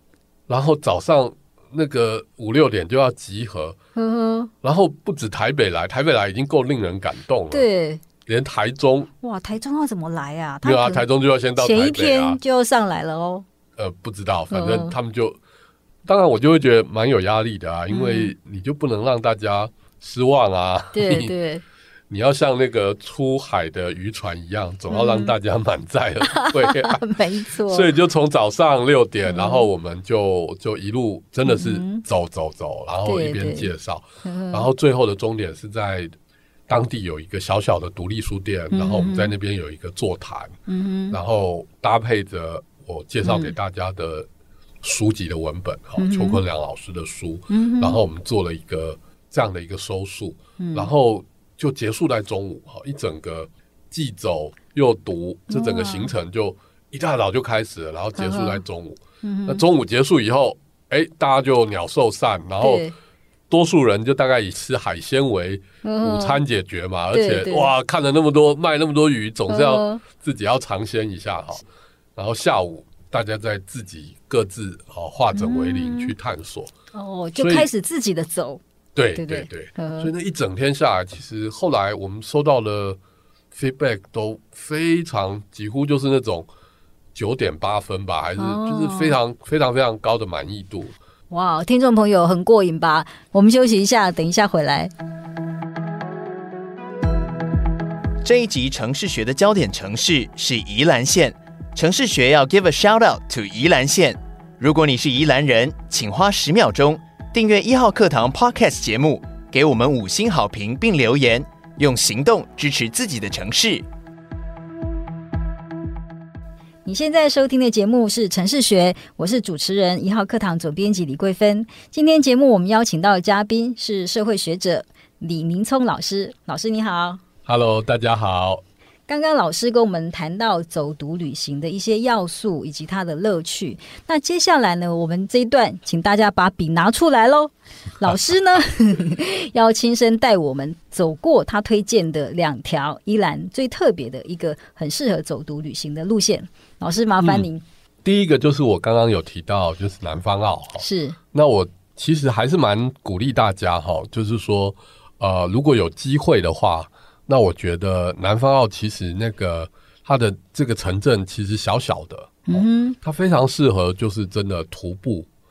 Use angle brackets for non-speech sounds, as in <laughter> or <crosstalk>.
然后早上那个五六点就要集合，呵呵，然后不止台北来，台北来已经够令人感动了，对，连台中哇，台中要怎么来啊？他没有啊，可能台中就要先到前台一北啊天，就要上来了哦。呃，不知道，反嗯正他们就，当然我就会觉得蛮有压力嗯的啊，因为你就不能让大家失望啊，对你对， <laughs> 你要像那个出海的渔船一样，总嗯要让大家满载而归啊。没错。嗯所以就从早上六点，然后我们就就一路真的是走走走，然后对一边嗯对介绍，嗯然后最后的终点是在当地有一个小小的独立书店，然后我们在那边有一个座谈，嗯然后搭配着我介绍给大家的书籍的文本，哈、邱坤良老师的书，嗯然后我们做了一个这样的一个收束，然后就结束在中午，哈，一整个既走又读，这整个行程就一大早就开始了，然后结束在中午。嗯那中午结束以后，哎，大家就鸟兽散，然后对多数人就大概以吃海鲜为嗯午餐解决嘛，而对且对哇，看了那么多卖那么多鱼，总是要嗯自己要尝鲜一下哈。然后下午大家再自己各自哦化整为零去探索，哦，就所以开始自己的走，对对对对对嗯所以那一整天下来，其实后来我们收到了 feedback 都非常几乎就是那种九点八分吧，还是哦就是非常非常非常高的满意度。哇，听众朋友很过瘾吧？我们休息一下，等一下回来。这一集城市学的焦点城市是宜兰县，城市学要 give a shout out to 宜兰县。如果你是宜兰人，请花十秒钟订阅一号课堂 podcast 节目，给我们五星好评并留言，用行动支持自己的城市。你现在收听的节目是《城市学》，我是主持人一号课堂总编辑李桂芬。今天节目我们邀请到的嘉宾是社会学者李明聪老师，老师你好。 Hello，大家好，刚刚老师跟我们谈到走读旅行的一些要素以及它的乐趣。那接下来呢，我们这一段请大家把笔拿出来 <laughs> 喽。老师呢， <laughs> 要亲身带我们走过他推荐的两条依兰最特别的一个很适合走读旅行的路线。老师，麻嗯烦您、第一个就是我刚刚有提到，就是南方澳哈。是那我其实还是蛮鼓励大家哈，就是说，呃，如果有机会的话，那我觉得南方澳其实那个它的这个城镇其实小小的，嗯它非常适合就是真的徒步。